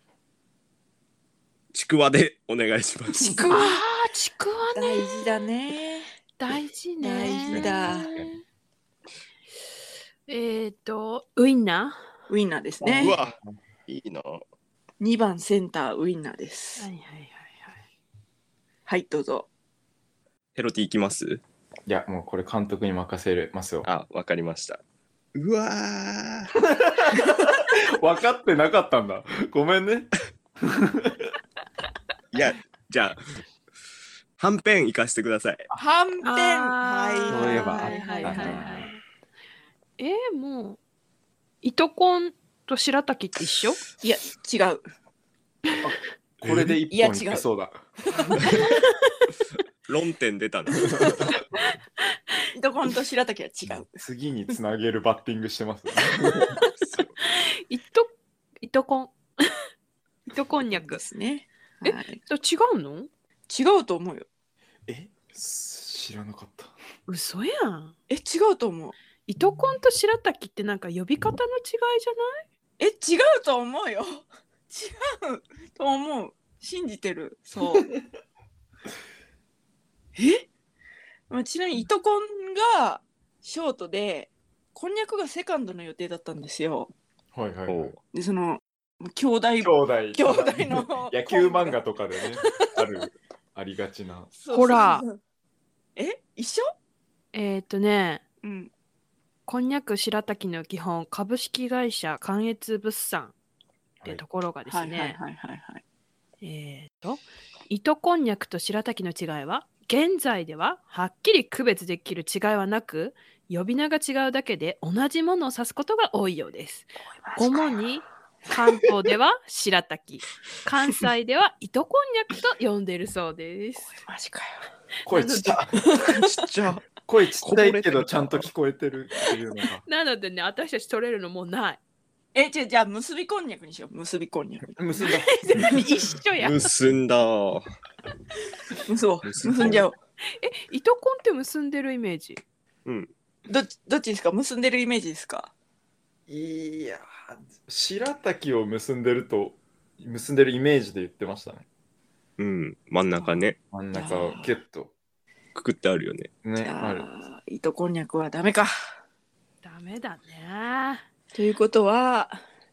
ちくわでお願いします。ちあーちくわね大事だね大事ね大事だえっ、とウインナウインナーですうねわいいな。 2番センターウインナーですーはい、いはいはいどうぞヘロティいきますいやもうこれ監督に任せますよあ、わかりました。うわー分かってなかったんだごめんねいや、じゃあ、はんぺんいかしてください。はんぺんあーはいそういえばあったはいねはいはいははいえー、もう糸コンと白滝って一緒いや違うこれでい一や違本ういけそうだ論点出たな。糸こんと白滝は違う次につなげるバッティングしてます、ね、糸糸コン糸こんにゃでくすねえはいと違うの違うと思うよえ知らなかった嘘やんえ違うと思う糸コンと白滝ってなんか呼び方の違いじゃないえ違うと思うよ 違うと思う信じてるそう え、まあ、ちなみに糸こんがショートでこんにゃくがセカンドの予定だったんですよはいはい、お、はいうでその兄弟兄弟兄弟の野球漫画とかでねあるありがちなそうそうそうほらえ一緒えっ、とねうんこんにゃく白滝の基本株式会社関越物産ってところがですね、はいはいはいはいはいえー、と糸こんにゃくと白滝の違いは現在でははっきり区別できる違いはなく呼び名が違うだけで同じものを指すことが多いようです。主に関東では白滝、関西では糸こんにゃくと呼んでいるそう です。マジかよ。声ちっちゃ。ちっちゃ。声ちっちゃいけどちゃんと聞こえてるっていうのが。なのでね、私たち取れるのもうない。え、じゃあじゃあ結びこんにゃくにしよう。結びこんにゃく。結んだ。 一緒や。結んだ。そう。結びこん結んじゃおう。糸こんって結んでるイメージ。うん。どっちどっちですか結んでるイメージですかいやー、白滝を結んでると、結んでるイメージで言ってましたね。うん。真ん中ね。真ん中をキュッと。くくってあるよね。ね、じゃある。あ、糸こんにゃくはダメか。ダメだね。ということは、